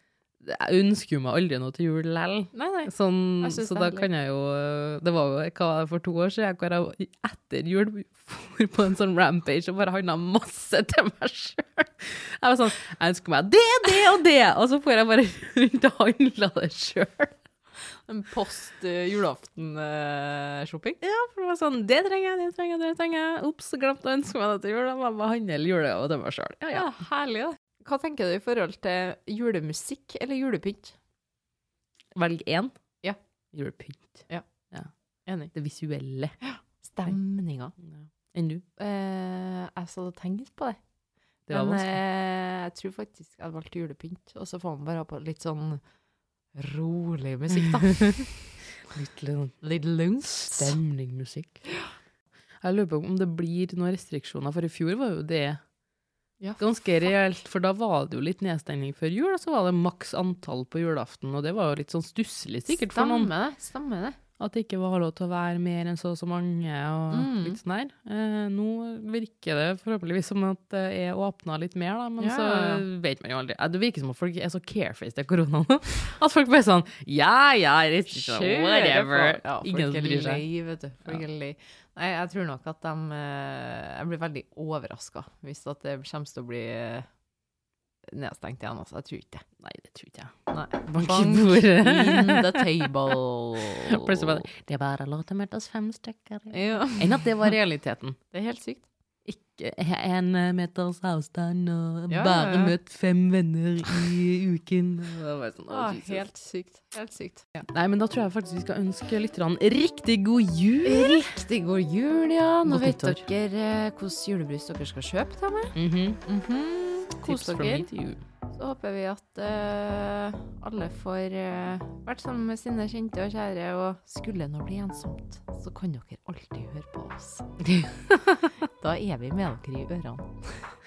Jeg ønsker jo meg aldri noe til jul lell. Nei, nei. Sånn, Jeg synes så det da er kan jeg jo Det var jo hva, var det for to år siden hvor jeg etter jul for på en sånn rampage og bare handla masse til meg sjøl. Jeg var sånn Jeg ønsker meg det, det og det! Og så får jeg bare rundt og handla det sjøl. En post eh, eh, julaften-shopping. Ja, for det var sånn Det trenger jeg, det trenger jeg, det trenger jeg. Ops, glemte å ønske meg det til jul. Da må jeg bare handle julegave til meg sjøl. Ja, ja. ja, herlig, da. Hva tenker du i forhold til julemusikk eller julepynt? Velg én. Ja. Julepynt. Enig. Det visuelle. Stemninga. Enn du? Eh, jeg satt og tenkte på det. Det var Men vanskelig. eh, jeg tror faktisk jeg valgte julepynt, og så får man bare ha på litt sånn rolig musikk, da. eh, Litt sånn litt lunst. stemning, musikk. Jeg lurer på om det blir noen restriksjoner, for i fjor var jo det Ja, ganske reelt. For da var det jo litt nedstengning før jul, og så var det maks antall på julaften. Og det var jo litt sånn stusslig sikkert for noen. Stemmer det. Stemmer det. At det ikke var lov til å være mer enn så og så mange og Mm. litt sånn der. Eh, nå virker det forhåpentligvis som at det er åpna litt mer, da, men Ja, så ja, vet man jo aldri. Eh, Det virker som at folk er så carefaced av korona nå. At folk bare sånn Ja, ja, restriksjoner, whatever. Ja, folk Ingen som er bryr seg. lei, vet du. Folk er lei. Nei, jeg tror nok at de eh, Jeg blir veldig overraska hvis at det kommer til å bli eh, nedstengt igjen. Altså. Jeg tror ikke det. Nei, det tror ikke jeg. Nei. Bank i Bank in bordet. the table. Plutselig bare Det var lov til å møte oss fem stykker. Ja, Enn at det var realiteten. det er helt sykt. Ikke en meters avstand og Ja, ja, bare ja. møtt fem venner i uken. Og det var sånn, Ah, «Å, Jesus». helt sykt. Helt sykt. Ja. Nei, men da tror jeg faktisk vi skal ønske lytterne riktig god jul. Riktig god jul, ja. Nå Godt vet nyttår. dere eh, hvordan julebrus dere skal kjøpe til meg. Mhm. Tips Mhm. Kos fra dere. meg til jul. Så håper vi at eh, alle får eh, vært sammen med sine kjente og kjære, og skulle det nå bli ensomt, så kan dere alltid høre på oss. da er vi med dere i ørene.